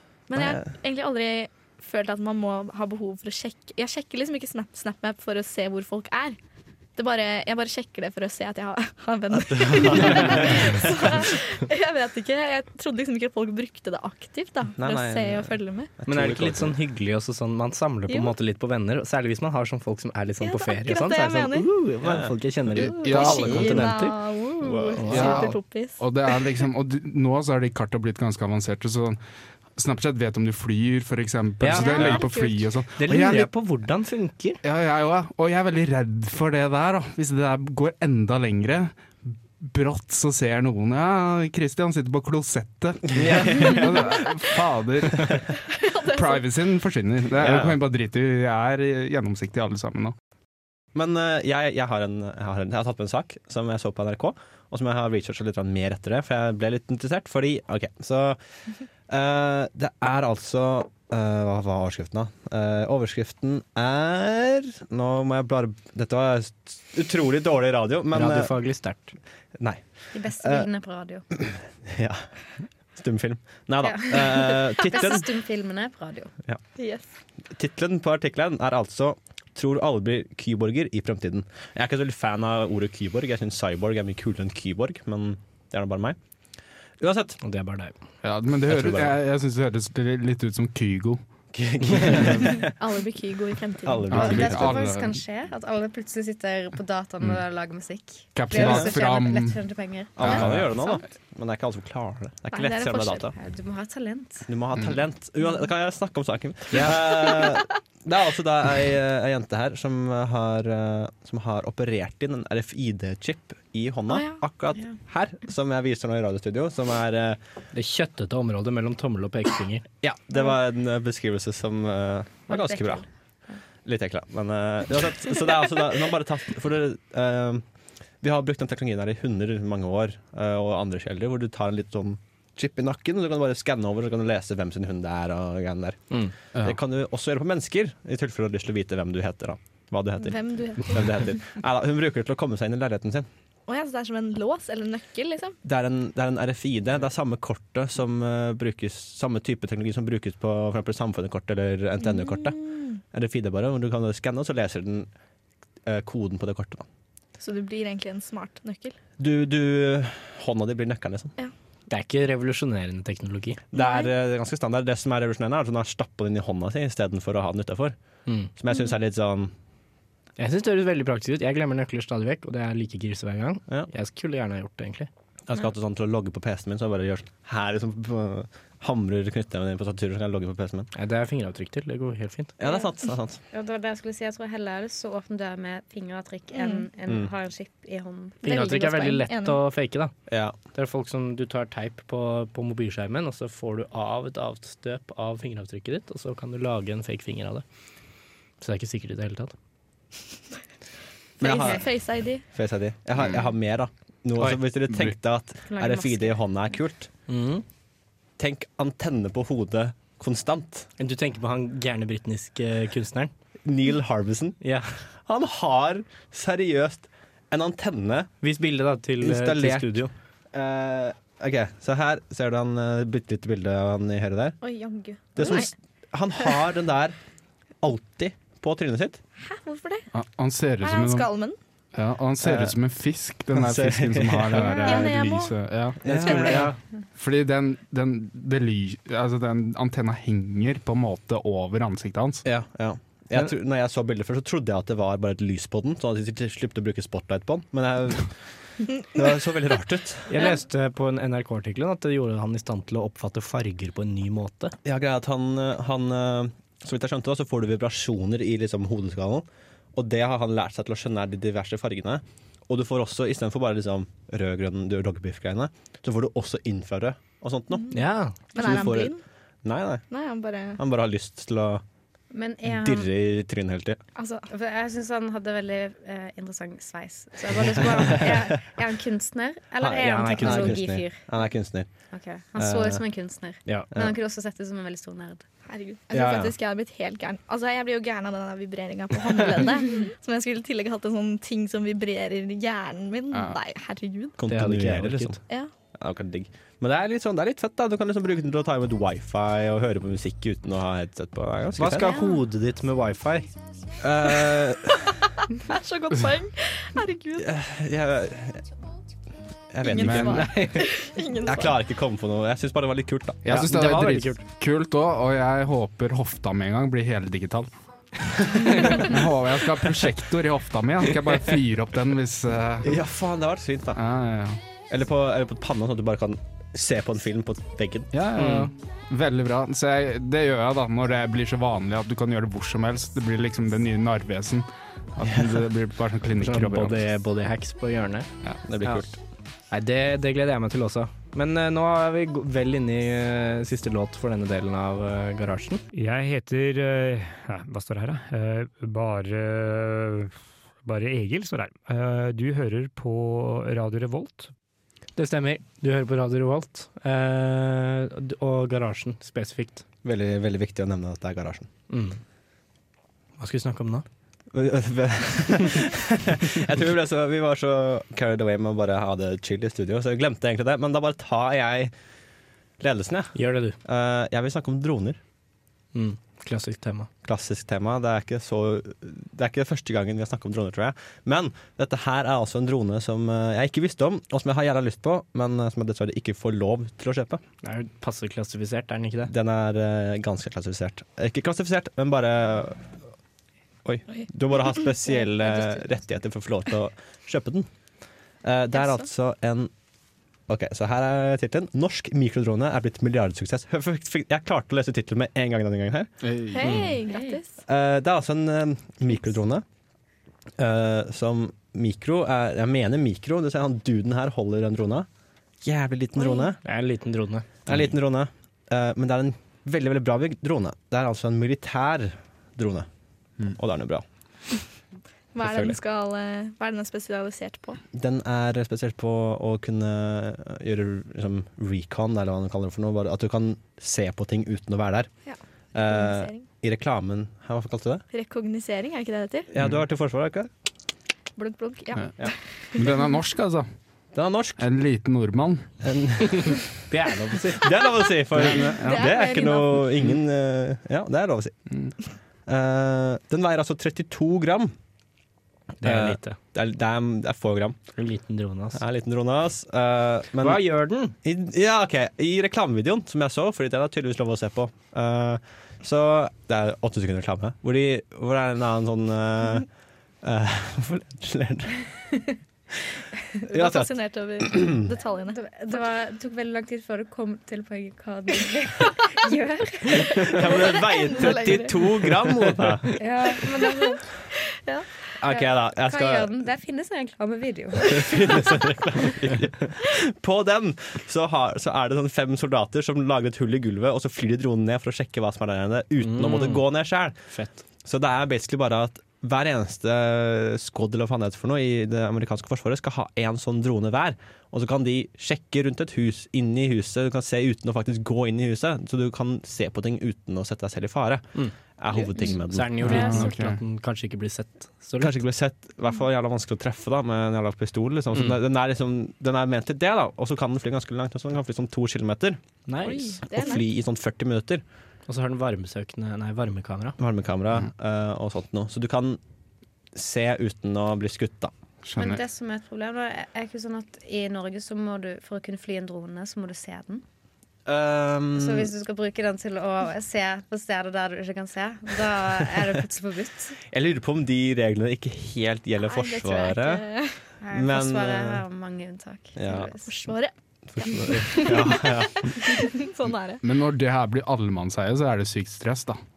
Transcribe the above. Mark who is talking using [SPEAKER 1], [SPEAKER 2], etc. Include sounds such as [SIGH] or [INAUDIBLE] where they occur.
[SPEAKER 1] Men jeg har egentlig aldri følt at man må ha behov for å sjekke Jeg sjekker liksom ikke Snap, SnapMap for å se hvor folk er. Det bare, jeg bare sjekker det for å se at jeg har, har venner. [LAUGHS] Så jeg vet ikke. Jeg trodde liksom ikke at folk brukte det aktivt da, for
[SPEAKER 2] Nei, nei,
[SPEAKER 1] å se
[SPEAKER 2] nei.
[SPEAKER 1] og følge med.
[SPEAKER 2] jeg
[SPEAKER 3] Men er
[SPEAKER 2] tror
[SPEAKER 3] det
[SPEAKER 2] vi
[SPEAKER 3] ikke litt sånn hyggelig også sånn Man samler på en
[SPEAKER 1] Jo.
[SPEAKER 3] måte litt på venner, og særlig hvis man har sånn folk som er litt sånn
[SPEAKER 1] Ja,
[SPEAKER 3] på
[SPEAKER 1] det er
[SPEAKER 3] ferie og
[SPEAKER 1] akkurat
[SPEAKER 3] sånn. Så er det sånn
[SPEAKER 1] det jeg
[SPEAKER 3] uh, hva er det folk jeg kjenner i
[SPEAKER 4] Ja,
[SPEAKER 3] på alle
[SPEAKER 4] Kina.
[SPEAKER 3] kontinenter.
[SPEAKER 1] wow.
[SPEAKER 4] Ja.
[SPEAKER 1] Superpoppis.
[SPEAKER 4] Og, det er liksom, og du, nå så er de karta blitt ganske avanserte. Så Snapchat vet om du flyr, for eksempel.
[SPEAKER 3] Ja.
[SPEAKER 4] så det
[SPEAKER 1] Ja,
[SPEAKER 4] legger på
[SPEAKER 1] kult.
[SPEAKER 4] fly og sånn.
[SPEAKER 3] Det
[SPEAKER 4] Og jeg er
[SPEAKER 3] lurer
[SPEAKER 4] litt-
[SPEAKER 3] jeg på hvordan funker.
[SPEAKER 4] Ja, jeg òg. Og jeg er veldig redd for det der. Da. Hvis det der går enda lengre. Brått så ser jeg noen Ja, Christian sitter på
[SPEAKER 2] [LAUGHS]
[SPEAKER 4] klosettet. Fader. Privacyen forsvinner. Det er,
[SPEAKER 2] Ja.
[SPEAKER 4] du kan bare drite i. Jeg er gjennomsiktig alle sammen nå.
[SPEAKER 2] Men eh, jeg, jeg, har en, jeg, har en, jeg har tatt med en sak som jeg så på NRK, og som jeg har researcha litt grann mer etter det, for jeg ble litt interessert. Fordi OK, så eh, Det er altså eh, hva hva var overskriften, da? Eh, overskriften er Nå må jeg bare Dette var utrolig dårlig radio, men eh,
[SPEAKER 3] Radiofaglig sterkt.
[SPEAKER 2] Nei.
[SPEAKER 5] De beste
[SPEAKER 2] Eh,
[SPEAKER 5] bildene på radio.
[SPEAKER 2] Ja. Stumfilm. Nei da.
[SPEAKER 1] [LAUGHS]
[SPEAKER 5] Ja.
[SPEAKER 2] Eh,
[SPEAKER 5] De beste
[SPEAKER 2] tittelen-
[SPEAKER 5] stumfilmene på radio.
[SPEAKER 1] Yes.
[SPEAKER 2] Tittelen på artikkelen er altså 'Tror alle blir kyborger i fremtiden'. Jeg er ikke så veldig fan av ordet kyborg. Jeg syns cyborg er mye kulere enn kyborg, men det er da bare meg. Uansett.
[SPEAKER 3] Og det er bare deg.
[SPEAKER 4] Ja, men det
[SPEAKER 2] Jeg
[SPEAKER 4] hører,
[SPEAKER 2] tror bare-
[SPEAKER 4] jeg, jeg syns det høres li- litt ut som Kygo.
[SPEAKER 1] Alle blir Kygo i fremtiden.
[SPEAKER 2] Alle
[SPEAKER 4] Ja,
[SPEAKER 5] Og
[SPEAKER 2] blir
[SPEAKER 4] det
[SPEAKER 5] det
[SPEAKER 4] blir-
[SPEAKER 2] kyborger.
[SPEAKER 5] tror jeg faktisk kan skje. At alle plutselig sitter på dataen
[SPEAKER 4] Mm.
[SPEAKER 5] og lager musikk.
[SPEAKER 4] Captain
[SPEAKER 5] Det er
[SPEAKER 4] Hawk
[SPEAKER 5] også
[SPEAKER 4] fram.
[SPEAKER 5] tjene- lettjente penger.
[SPEAKER 2] Alle kan jo gjøre det nå, da.
[SPEAKER 5] Sant.
[SPEAKER 2] Men det er ikke alle som klarer det. Det er ikke
[SPEAKER 1] Nei,
[SPEAKER 2] lett
[SPEAKER 1] det er
[SPEAKER 2] selv om det er
[SPEAKER 1] forskjell.
[SPEAKER 2] data.
[SPEAKER 5] Ja, Du må ha talent.
[SPEAKER 2] Du må ha talent. Uansett, da kan jeg snakke om saken. Eh, det er altså da ei, ei jente her som har, eh, som har operert inn en RFID-chip i hånda.
[SPEAKER 1] Å, ja.
[SPEAKER 2] Akkurat
[SPEAKER 5] Ja.
[SPEAKER 2] her, som jeg viser nå i radiostudio. Som er eh,
[SPEAKER 3] Det kjøttete området mellom tommel og pekefinger.
[SPEAKER 2] Ja, det var en eh, beskrivelse som eh, var
[SPEAKER 5] Litt
[SPEAKER 2] ganske bra.
[SPEAKER 5] ekkel.
[SPEAKER 2] Litt ekkel, ja. Men eh, uansett, så det er altså da, nå bare tatt For det, eh, vi har brukt den teknologien her i hunder i mange år, eh, og andre kjelder, hvor du tar en litt sånn chip i nakken, og så kan du bare skanne over, og så kan du lese hvem sin hund det er, og greiene der.
[SPEAKER 3] Mm.
[SPEAKER 4] Ja.
[SPEAKER 2] Det kan du også gjøre på mennesker, i tilfelle du har lyst til å vite hvem du heter, da. Hva du heter. Hvem,
[SPEAKER 1] Hvem du heter.
[SPEAKER 2] du heter. Neida, hun bruker det til å komme seg inn i leiligheten sin.
[SPEAKER 1] Å ja, så det er som en lås eller en nøkkel, liksom.
[SPEAKER 2] Det er en, det er en RFID. Det er samme kortet som eh, brukes Samme type teknologi som brukes på for eksempel Samfunnet-kortet eller NTNU-kortet. RFID bare, hvor du kan skanne, og så leser den eh, koden på det kortet. Da.
[SPEAKER 1] Så du blir egentlig en smart nøkkel.
[SPEAKER 2] Du, du Hånda di blir nøkkelen, liksom.
[SPEAKER 3] Det er ikke revolusjonerende teknologi.
[SPEAKER 2] Det er eh, ganske standard. Det som er revolusjonerende, er at hun har stappa den i hånda si istedenfor å ha den utafor.
[SPEAKER 3] Mm.
[SPEAKER 2] Som jeg syns er litt sånn
[SPEAKER 3] Jeg syns det høres veldig praktisk ut. Jeg glemmer nøkler stadig vekk, og det er like grise hver gang.
[SPEAKER 2] Ja.
[SPEAKER 3] Jeg skulle gjerne ha gjort det, egentlig.
[SPEAKER 2] Jeg skal ha det sånn til å logge på PC-en min, så jeg bare gjør sånn her, liksom på- hamrer knyttneven inn på tastaturet, så kan jeg logge på PC-en min.
[SPEAKER 3] Nei, det er fingeravtrykk til. Det går helt fint.
[SPEAKER 2] Ja, det er sant. Det er sant.
[SPEAKER 5] Ja, det var det jeg skulle si. Jeg tror heller er det så åpne dører med fingeravtrykk enn enn
[SPEAKER 2] Mm.
[SPEAKER 5] å ha en chip i hånden.
[SPEAKER 1] Det er veldig
[SPEAKER 3] Fingeravtrykk er
[SPEAKER 1] godt
[SPEAKER 3] veldig
[SPEAKER 1] poeng.
[SPEAKER 3] lett
[SPEAKER 1] Enig.
[SPEAKER 3] å fake, da.
[SPEAKER 2] Ja.
[SPEAKER 3] Det er folk som du tar teip på, på mobilskjermen, og så får du av et avstøp av fingeravtrykket ditt, og så kan du lage en fake finger av det. Så det er ikke sikkert i det hele tatt.
[SPEAKER 2] Men jeg har-
[SPEAKER 1] Face- Face-ID.
[SPEAKER 2] Face ID. Jeg har, jeg har mer, da. noe
[SPEAKER 3] Oi.
[SPEAKER 2] som hvis dere tenkte at
[SPEAKER 5] Kan lage
[SPEAKER 2] RFID i hånda er kult, Mm. tenk antenne på hodet konstant.
[SPEAKER 3] Du tenker på han gærne britniske kunstneren?
[SPEAKER 2] Neil Harbison,
[SPEAKER 3] Ja.
[SPEAKER 2] han har seriøst en antenne
[SPEAKER 3] Vis bildet da til, eh, til
[SPEAKER 2] Installert.
[SPEAKER 3] studio.
[SPEAKER 2] Eh, OK, så her ser du han eh, bitte lite bilde av han i høyre der.
[SPEAKER 1] Oi, jamgu.
[SPEAKER 2] Det som,
[SPEAKER 1] Nei.
[SPEAKER 2] han har den der alltid på trynet sitt.
[SPEAKER 1] Hæ, hvorfor det?
[SPEAKER 4] Han- Han ser ut
[SPEAKER 1] Her er
[SPEAKER 4] som
[SPEAKER 1] han
[SPEAKER 4] en, sånn-
[SPEAKER 1] skalmen.
[SPEAKER 4] ja, og han ser ut som en fisk, den
[SPEAKER 2] Han
[SPEAKER 4] der
[SPEAKER 2] ser-
[SPEAKER 4] fisken som har
[SPEAKER 1] [LAUGHS]
[SPEAKER 4] det
[SPEAKER 1] Ja,
[SPEAKER 4] der eh,
[SPEAKER 1] Nemo.
[SPEAKER 4] lyset. Ja.
[SPEAKER 2] Den
[SPEAKER 3] Ja,
[SPEAKER 2] skumle.
[SPEAKER 3] ja.
[SPEAKER 4] Fordi den, den, det ly, altså den antenna henger på en måte over ansiktet hans.
[SPEAKER 2] Ja, ja. Jeg tro, når jeg så bildet før, så trodde jeg at det var bare et lys på den. Sånn at de slipte å bruke spotlight på den. Men jeg, det var- så veldig rart ut.
[SPEAKER 3] Jeg leste på en NRK-artikkel at det gjorde han i stand til å oppfatte farger på en ny måte.
[SPEAKER 2] Ja, greia er at han, han eh, Så vidt jeg skjønte, da, så får du vibrasjoner i liksom, hodeskallen. Og det har han lært seg til å skjønne er de diverse fargene. Og du får også, istedenfor bare liksom, rød-grønn du- dogbeef-greiene, så får du også infrarød og sånt
[SPEAKER 5] Mhm.
[SPEAKER 2] noe.
[SPEAKER 3] Ja.
[SPEAKER 1] Men
[SPEAKER 2] Så
[SPEAKER 1] er
[SPEAKER 2] du
[SPEAKER 1] han
[SPEAKER 2] får-
[SPEAKER 1] blind?
[SPEAKER 2] Nei, nei.
[SPEAKER 1] Nei, han bare
[SPEAKER 2] Han bare har lyst til å
[SPEAKER 5] Men er han
[SPEAKER 2] dirre i trynet hele tida.
[SPEAKER 1] Altså,
[SPEAKER 5] For jeg syns han hadde veldig eh, interessant sveis. Så
[SPEAKER 2] [LAUGHS]
[SPEAKER 5] jeg bare lurer på er, er han kunstner, eller er
[SPEAKER 2] Ja,
[SPEAKER 5] han
[SPEAKER 3] han er
[SPEAKER 5] sånn
[SPEAKER 2] Han er
[SPEAKER 5] teknologifyr?
[SPEAKER 2] kunstner. Han er kunstner.
[SPEAKER 5] Ok, Han så
[SPEAKER 2] Eh,
[SPEAKER 5] ut som en kunstner,
[SPEAKER 2] Ja.
[SPEAKER 5] men han kunne også sett ut som en veldig stor nerd.
[SPEAKER 1] herregud. Jeg tror
[SPEAKER 2] Ja, ja.
[SPEAKER 1] faktisk jeg hadde blitt helt gæren. Altså, jeg blir jo gæren av den vibreringa på håndleddet. [LAUGHS] som jeg skulle i tillegg hatt en sånn ting som vibrerer i hjernen min.
[SPEAKER 4] Ja.
[SPEAKER 1] Nei, herregud.
[SPEAKER 3] Det hadde ikke jeg
[SPEAKER 2] Kontinuerer, liksom.
[SPEAKER 3] orket.
[SPEAKER 1] Ja.
[SPEAKER 2] Ja, det er digg. Men det er litt, sånn, det er litt fett. da Du kan liksom bruke den til å ta imot wifi og høre på musikk uten å ha headset på. Det er ganske
[SPEAKER 3] Hva
[SPEAKER 2] fett.
[SPEAKER 3] skal
[SPEAKER 5] [LAUGHS]
[SPEAKER 3] hodet ditt med wifi?
[SPEAKER 2] Eh,
[SPEAKER 1] Det er så godt poeng. Herregud.
[SPEAKER 2] jeg, jeg vet
[SPEAKER 1] Ingen
[SPEAKER 2] ikke.
[SPEAKER 1] svar.
[SPEAKER 2] Nei,
[SPEAKER 1] Ingen
[SPEAKER 2] jeg
[SPEAKER 1] svar.
[SPEAKER 2] klarer ikke å komme på noe. Jeg syns bare det var litt kult, da.
[SPEAKER 4] Jeg
[SPEAKER 3] Ja,
[SPEAKER 4] syns
[SPEAKER 3] det
[SPEAKER 4] det var
[SPEAKER 3] var veldig
[SPEAKER 4] dritkult òg, og jeg håper hofta mi en gang blir heldigital. jeg håper jeg skal ha prosjektor i hofta mi. Jeg skal jeg bare fyre opp den hvis eh,
[SPEAKER 2] Ja, faen, det har vært fint, da.
[SPEAKER 4] ja, ja, ja.
[SPEAKER 2] Eller på, eller på panna, sånn at du bare kan se på en film på veggen.
[SPEAKER 4] ja, ja, ja. Mm. Veldig bra. Så jeg, det gjør jeg da, når det blir så vanlig at du kan gjøre det hvor som helst. Det blir liksom det nye narvesen. At det blir bare sånn klinikker overalt.
[SPEAKER 3] Body, body hacks på hjørnet.
[SPEAKER 2] Det blir
[SPEAKER 3] Ja.
[SPEAKER 2] kult.
[SPEAKER 3] Nei, det, det gleder jeg meg til også. Men eh, nå er vi go- vel inne i eh, siste låt for denne delen av eh, garasjen.
[SPEAKER 6] Jeg heter eh, nei, Hva står det her, da? Eh, bare bare Egil står det her. Eh, du hører på Radio Revolt.
[SPEAKER 3] Det stemmer. Du hører på Radio Revolt eh, d- og Garasjen spesifikt.
[SPEAKER 2] Veldig, veldig viktig å nevne at det er garasjen.
[SPEAKER 3] Mm. Hva skal vi snakke om nå?
[SPEAKER 2] [LAUGHS] jeg tror vi, ble så, vi var så carried away med å bare ha det chill i studio, så jeg glemte egentlig det. Men da bare tar jeg ledelsen, jeg.
[SPEAKER 3] Gjør det, du.
[SPEAKER 2] Eh, jeg vil snakke om droner.
[SPEAKER 3] Mm. Klassisk tema.
[SPEAKER 2] klassisk tema. Det er ikke, så, det er ikke første gangen vi har snakket om droner, tror jeg. Men dette her er altså en drone som eh, jeg ikke visste om, og som jeg har jævla lyst på, men eh, som jeg dessverre ikke får lov til å kjøpe.
[SPEAKER 3] Den er jo passe klassifisert, er den ikke det?
[SPEAKER 2] Den er eh, ganske klassifisert. Ikke klassifisert, men bare Oi. Du må bare ha spesielle rettigheter for å få lov til å kjøpe den. Eh, Det er altså en Ok, så her er tittelen. 'Norsk mikrodrone er blitt milliardsuksess'. [LAUGHS] Jeg klarte å lese tittelen med en gang denne gangen her.
[SPEAKER 4] Hey.
[SPEAKER 1] Hei, grattis.
[SPEAKER 2] Eh, det er altså en eh, mikrodrone eh, som mikro er, Jeg mener mikro. Du ser han duden her holder en drone. Jævlig liten drone.
[SPEAKER 3] Det er en liten drone.
[SPEAKER 2] Det er en liten drone, eh, men det er en veldig veldig bra drone. Det er altså en militær drone.
[SPEAKER 4] Mm.
[SPEAKER 2] Og da er den jo bra.
[SPEAKER 1] Hva er det den,
[SPEAKER 2] Selvfølgelig.
[SPEAKER 1] skal, eh, hva er det den er spesialisert på?
[SPEAKER 2] Den er spesielt på å kunne gjøre liksom, recon, eller hva man kaller det for noe. Bare at du kan se på ting uten å være der.
[SPEAKER 1] Ja.
[SPEAKER 2] Eh,
[SPEAKER 1] Rekognosering.
[SPEAKER 2] I reklamen Hæ, Hva kalte du det? Hmm.
[SPEAKER 1] Rekognosering, er ikke det det heter?
[SPEAKER 2] Ja, Du har vært i Forsvaret, ikke det?
[SPEAKER 1] Blunk, blunk. Ja.
[SPEAKER 4] Ja. Men den er norsk, altså.
[SPEAKER 2] Den er norsk.
[SPEAKER 4] En liten nordmann.
[SPEAKER 2] En
[SPEAKER 3] Det er lov å si.
[SPEAKER 2] Det er lov å si, for
[SPEAKER 1] Det er
[SPEAKER 2] det er ikke
[SPEAKER 1] mer
[SPEAKER 2] noe ingen eh, Ja, det er lov å si.
[SPEAKER 3] Mm.
[SPEAKER 2] Eh, den veier altså 32 gram.
[SPEAKER 3] Det er
[SPEAKER 2] Eh,
[SPEAKER 3] lite.
[SPEAKER 2] Det er, det er, det er få gram.
[SPEAKER 3] En liten drone,
[SPEAKER 2] Det
[SPEAKER 3] altså.
[SPEAKER 2] er en liten drone, ass. Eh, men
[SPEAKER 3] Hva gjør den?
[SPEAKER 2] i, ja, OK. I reklamevideoen som jeg så, fordi det er tydeligvis lov å se på, eh, så Det er åtte sekunder reklame, hvor, de, hvor det er en annen sånn eh, eh, [LAUGHS] Hvorfor ler
[SPEAKER 1] [LAUGHS]
[SPEAKER 2] du?
[SPEAKER 1] Du er
[SPEAKER 2] Uansett.
[SPEAKER 1] fascinert over detaljene.
[SPEAKER 5] Det, det, var, det tok veldig lang tid før du kom til poenget hva den [LAUGHS] gjør.
[SPEAKER 2] Ja, men Den veier 32 gram! Oda.
[SPEAKER 1] [LAUGHS]
[SPEAKER 5] Ja, men det, var-
[SPEAKER 2] OK, da.
[SPEAKER 5] hva
[SPEAKER 2] Jeg skal
[SPEAKER 5] gjør den? Der finnes en reklamevideo.
[SPEAKER 2] På den så, har, så er det sånn fem soldater som lager et hull i gulvet, og så flyr de dronen ned for å sjekke hva som er der nede, uten å måtte gå ned sjøl.
[SPEAKER 3] Mm. Fett.
[SPEAKER 2] Så det er basically bare at hver eneste squad eller hva faen det heter for noe i det amerikanske forsvaret skal ha én sånn drone hver. Og så kan de sjekke rundt et hus, inni huset, du kan se uten å faktisk gå inn i huset. Så du kan se på ting uten å sette deg selv i fare.
[SPEAKER 3] Mm.
[SPEAKER 2] Er hovedtingen med
[SPEAKER 3] Så er
[SPEAKER 2] den.
[SPEAKER 3] den jo
[SPEAKER 5] Ja,
[SPEAKER 3] liten nok
[SPEAKER 4] ok.
[SPEAKER 3] til at den kanskje ikke blir sett så lett.
[SPEAKER 2] Kanskje ikke blir sett, i hvert fall jævla vanskelig å treffe da med en jævla pistol. Liksom. Så
[SPEAKER 3] Mm.
[SPEAKER 2] den, er liksom, den er ment til det, da. Og så kan den fly ganske langt. Også. Den kan fly sånn to kilometer,
[SPEAKER 3] Nice.
[SPEAKER 1] Det er
[SPEAKER 2] og fly i sånn 40 minutter.
[SPEAKER 3] Og så har den varmesøkende Nei, [LAUGHS] varmekamera.
[SPEAKER 2] varmekamera
[SPEAKER 1] Mm.
[SPEAKER 2] eh, og sånt noe. Så du kan se uten å bli skutt, da.
[SPEAKER 5] Men
[SPEAKER 4] Skjønner.
[SPEAKER 5] det som er et problem, da, er ikke sånn at i Norge så må du, for å kunne fly en drone, så må du se den.
[SPEAKER 2] Ehm, Mm.
[SPEAKER 5] Så hvis du skal bruke den til å se på steder der du ikke kan se, da er det plutselig forbudt.
[SPEAKER 2] Jeg lurer på om de reglene ikke helt gjelder
[SPEAKER 1] Nei, det tror jeg
[SPEAKER 2] Forsvaret.
[SPEAKER 1] ikke. [LAUGHS]
[SPEAKER 5] Nei,
[SPEAKER 2] Men,
[SPEAKER 5] Forsvaret
[SPEAKER 2] eh,
[SPEAKER 5] har mange unntak.
[SPEAKER 2] ja.
[SPEAKER 5] tydeligvis.
[SPEAKER 1] Forsvaret.
[SPEAKER 2] Forsvaret. ja, ja.
[SPEAKER 1] Sånn er det.
[SPEAKER 4] Men når det her blir allemannseie, så er det sykt stress, da.
[SPEAKER 2] [LAUGHS]